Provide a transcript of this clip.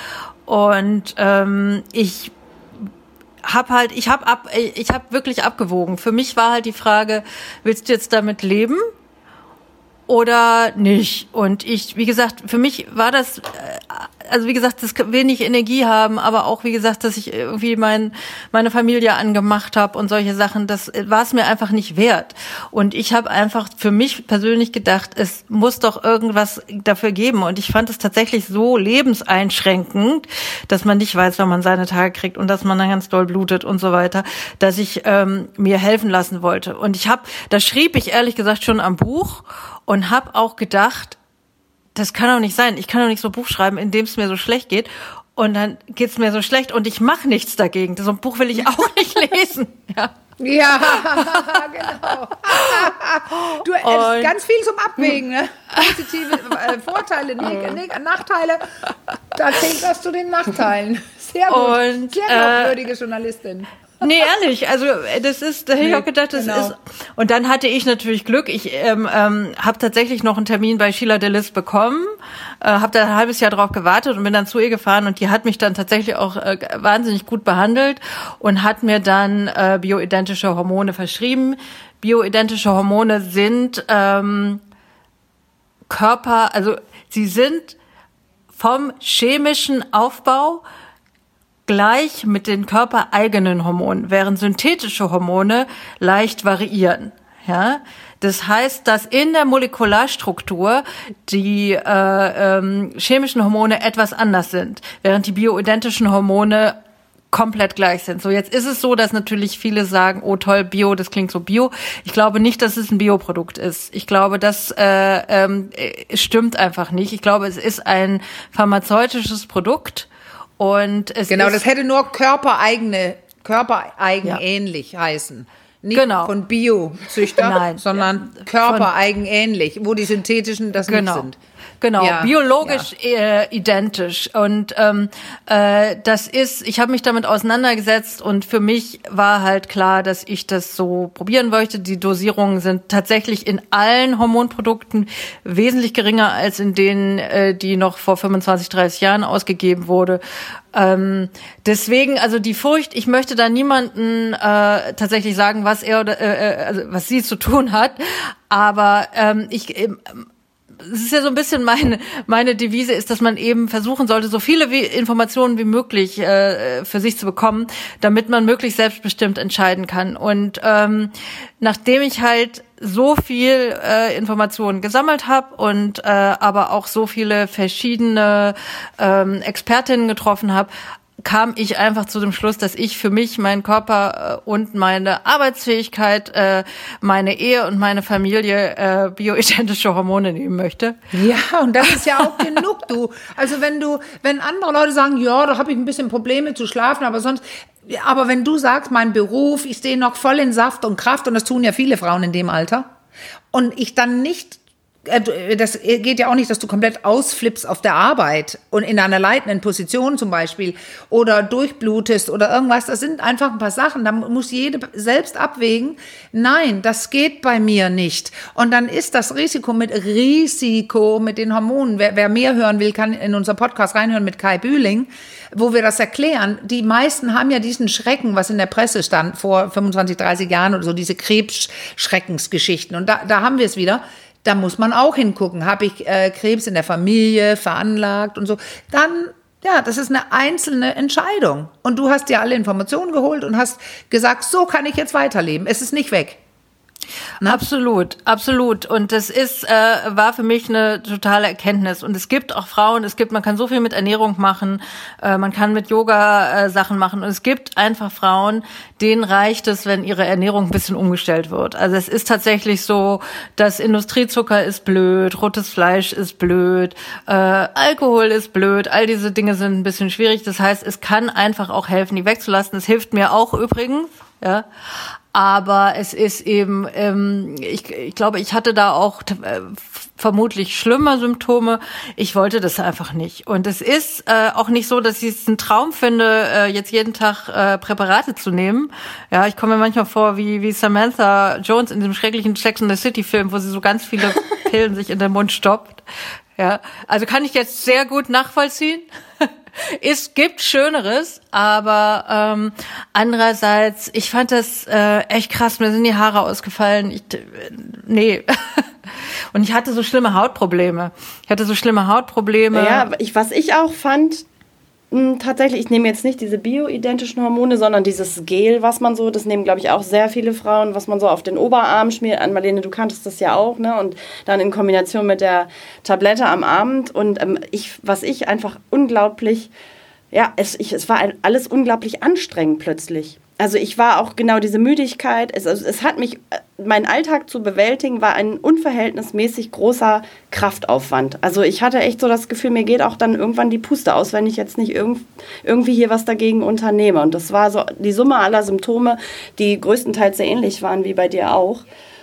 Und ähm, ich hab halt, ich hab ab, ich hab wirklich abgewogen. Für mich war halt die Frage, willst du jetzt damit leben? oder nicht. Und ich, wie gesagt, für mich war das, äh, also wie gesagt, das wenig Energie haben, aber auch wie gesagt, dass ich irgendwie mein, meine Familie angemacht habe und solche Sachen, das war es mir einfach nicht wert. Und ich habe einfach für mich persönlich gedacht, es muss doch irgendwas dafür geben. Und ich fand es tatsächlich so lebenseinschränkend, dass man nicht weiß, wann man seine Tage kriegt und dass man dann ganz doll blutet und so weiter, dass ich ähm, mir helfen lassen wollte. Und ich habe, da schrieb ich ehrlich gesagt schon am Buch und habe auch gedacht, das kann doch nicht sein. Ich kann doch nicht so ein Buch schreiben, in dem es mir so schlecht geht. Und dann geht's mir so schlecht und ich mache nichts dagegen. So ein Buch will ich auch nicht lesen. Ja. Ja, genau. Du hast ganz viel zum Abwägen, ne? Positive äh, Vorteile, Neg Nachteile. Da zählt das zu den Nachteilen. Sehr gut. Und, Sehr glaubwürdige äh, Journalistin. Nee, ehrlich, also äh, das ist, da hätte ich auch gedacht, das genau. ist. Und dann hatte ich natürlich Glück. Ich ähm, ähm, habe tatsächlich noch einen Termin bei Sheila Delis bekommen, äh, habe da ein halbes Jahr drauf gewartet und bin dann zu ihr gefahren und die hat mich dann tatsächlich auch äh, wahnsinnig gut behandelt und hat mir dann äh, bioidentische Hormone verschrieben. Bioidentische Hormone sind ähm, Körper, also sie sind vom chemischen Aufbau gleich mit den körpereigenen Hormonen, während synthetische Hormone leicht variieren. Ja, das heißt, dass in der Molekularstruktur die äh, ähm, chemischen Hormone etwas anders sind, während die bioidentischen Hormone komplett gleich sind. So, jetzt ist es so, dass natürlich viele sagen, oh toll, Bio, das klingt so Bio. Ich glaube nicht, dass es ein Bioprodukt ist. Ich glaube, das äh, ähm, stimmt einfach nicht. Ich glaube, es ist ein pharmazeutisches Produkt und es genau, das hätte nur körpereigene, körpereigenähnlich ja. heißen. Nicht genau. von Biozüchter, sondern körpereigenähnlich, wo die synthetischen das genau. nicht sind. Genau, ja, biologisch ja. Äh, identisch. Und ähm, äh, das ist, ich habe mich damit auseinandergesetzt und für mich war halt klar, dass ich das so probieren möchte. Die Dosierungen sind tatsächlich in allen Hormonprodukten wesentlich geringer als in denen, äh, die noch vor 25, 30 Jahren ausgegeben wurde. Ähm, deswegen, also die Furcht, ich möchte da niemanden äh, tatsächlich sagen, was er oder äh, äh also was sie zu tun hat, aber ähm, ich äh, es ist ja so ein bisschen meine, meine Devise ist, dass man eben versuchen sollte, so viele wie Informationen wie möglich äh, für sich zu bekommen, damit man möglichst selbstbestimmt entscheiden kann. Und ähm, nachdem ich halt so viel äh, Informationen gesammelt habe und äh, aber auch so viele verschiedene ähm, Expertinnen getroffen habe, kam ich einfach zu dem Schluss, dass ich für mich, meinen Körper äh, und meine Arbeitsfähigkeit, äh, meine Ehe und meine Familie äh, bioidentische Hormone nehmen möchte. Ja, und das ist ja auch genug, du. Also wenn du, wenn andere Leute sagen, ja, da habe ich ein bisschen Probleme zu schlafen, aber sonst, aber wenn du sagst, mein Beruf, ich stehe noch voll in Saft und Kraft, und das tun ja viele Frauen in dem Alter, und ich dann nicht das geht ja auch nicht, dass du komplett ausflippst auf der Arbeit und in einer leitenden Position zum Beispiel oder durchblutest oder irgendwas. Das sind einfach ein paar Sachen. Da muss jede selbst abwägen. Nein, das geht bei mir nicht. Und dann ist das Risiko mit Risiko mit den Hormonen. Wer, wer mehr hören will, kann in unser Podcast reinhören mit Kai Bühling, wo wir das erklären. Die meisten haben ja diesen Schrecken, was in der Presse stand vor 25, 30 Jahren oder so, diese Krebsschreckensgeschichten. Und da, da haben wir es wieder da muss man auch hingucken. Habe ich äh, Krebs in der Familie veranlagt und so. Dann, ja, das ist eine einzelne Entscheidung. Und du hast dir alle Informationen geholt und hast gesagt, so kann ich jetzt weiterleben. Es ist nicht weg. Na? Absolut, absolut. Und das ist, äh, war für mich eine totale Erkenntnis. Und es gibt auch Frauen, es gibt, man kann so viel mit Ernährung machen, äh, man kann mit Yoga äh, Sachen machen. Und es gibt einfach Frauen, denen reicht es, wenn ihre Ernährung ein bisschen umgestellt wird. Also es ist tatsächlich so, dass Industriezucker ist blöd, rotes Fleisch ist blöd, äh, Alkohol ist blöd, all diese Dinge sind ein bisschen schwierig. Das heißt, es kann einfach auch helfen, die wegzulassen. Es hilft mir auch übrigens, ja. Aber es ist eben, ähm, ich, ich glaube, ich hatte da auch äh, vermutlich schlimmer Symptome. Ich wollte das einfach nicht. Und es ist äh, auch nicht so, dass ich es einen Traum finde, äh, jetzt jeden Tag äh, Präparate zu nehmen. Ja, ich komme mir manchmal vor wie, wie Samantha Jones in dem schrecklichen Sex in the City Film, wo sie so ganz viele Pillen sich in den Mund stoppt. Ja, also kann ich jetzt sehr gut nachvollziehen. Es gibt Schöneres, aber ähm, andererseits, ich fand das äh, echt krass. Mir sind die Haare ausgefallen. Ich, äh, nee. Und ich hatte so schlimme Hautprobleme. Ich hatte so schlimme Hautprobleme. Ja, ich, was ich auch fand, tatsächlich, ich nehme jetzt nicht diese bioidentischen Hormone, sondern dieses Gel, was man so, das nehmen, glaube ich, auch sehr viele Frauen, was man so auf den Oberarm schmiert. An Marlene, du kanntest das ja auch, ne? Und dann in Kombination mit der Tablette am Abend. Und ähm, ich, was ich einfach unglaublich, ja, es, ich, es war alles unglaublich anstrengend plötzlich also ich war auch genau diese Müdigkeit. Es, also es hat mich, äh, mein Alltag zu bewältigen, war ein unverhältnismäßig großer Kraftaufwand. Also ich hatte echt so das Gefühl, mir geht auch dann irgendwann die Puste aus, wenn ich jetzt nicht irgend, irgendwie hier was dagegen unternehme. Und das war so die Summe aller Symptome, die größtenteils sehr ähnlich waren wie bei dir auch